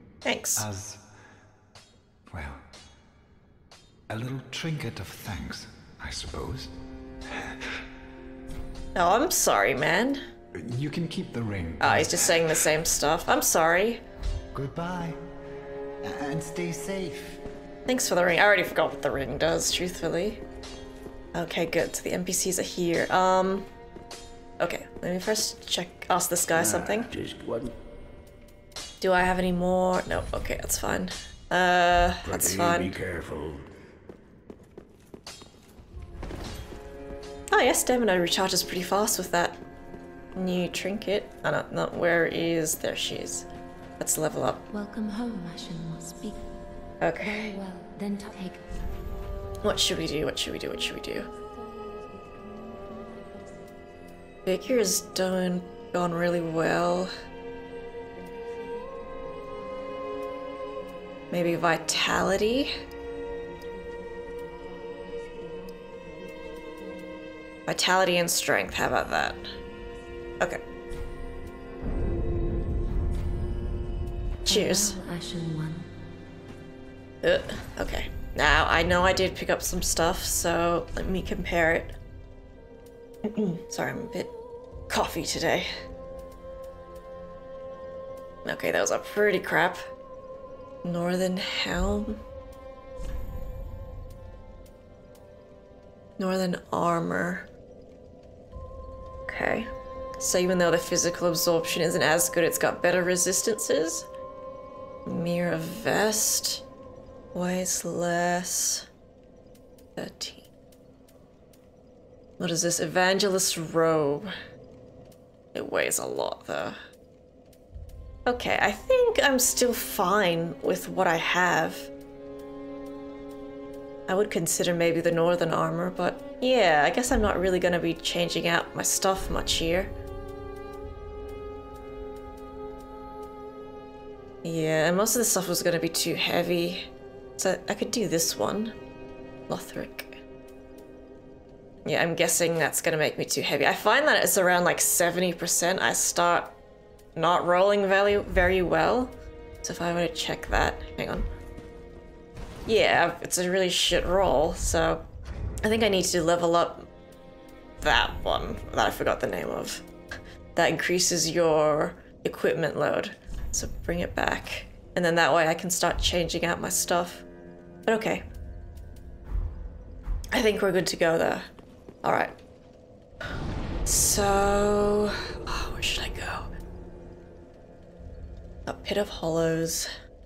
Thanks. as, well, a little trinket of thanks, I suppose. No, I'm sorry, man. You can keep the ring. Oh, he's just saying the same stuff. I'm sorry. Goodbye. And stay safe. Thanks for the ring. I already forgot what the ring does, truthfully. Okay, good. So the NPCs are here. Um. Okay, let me first check. Ask this guy something. Just one. Do I have any more? No. Okay, that's fine. Uh, that's fine. Be fine. careful. Oh yeah, stamina recharges pretty fast with that new trinket. No, not know where is there she is. Let's level up. Welcome home, Ashen Speak Okay. very well. Then take. What should we do? What should we do? What should we do? Vigor is done gone really well. Maybe vitality. Vitality and strength. How about that? Okay. Cheers. Farewell, Ashen One. Uh, okay. Now, I know I did pick up some stuff, so let me compare it. Sorry, I'm a bit coffee today. Okay, those are pretty crap. Northern Helm. Northern Armor. Okay. So even though the physical absorption isn't as good, it's got better resistances. Mirrah Vest. Weighs less. 13. What is this? Evangelist Robe. It weighs a lot, though. Okay, I think I'm still fine with what I have. I would consider maybe the northern armor, but yeah, I guess I'm not really gonna be changing out my stuff much here. Yeah, and most of the stuff was gonna be too heavy. So I could do this one. Lothric. Yeah, I'm guessing that's gonna make me too heavy. I find that it's around like 70%. I start not rolling very, very well. So if I were to check that, hang on. Yeah, it's a really shit roll, so I think I need to level up that one that I forgot the name of. That increases your equipment load. So bring it back. And then that way I can start changing out my stuff. But okay. I think we're good to go there. Alright. So. oh, where should I go? A Pit of Hollows.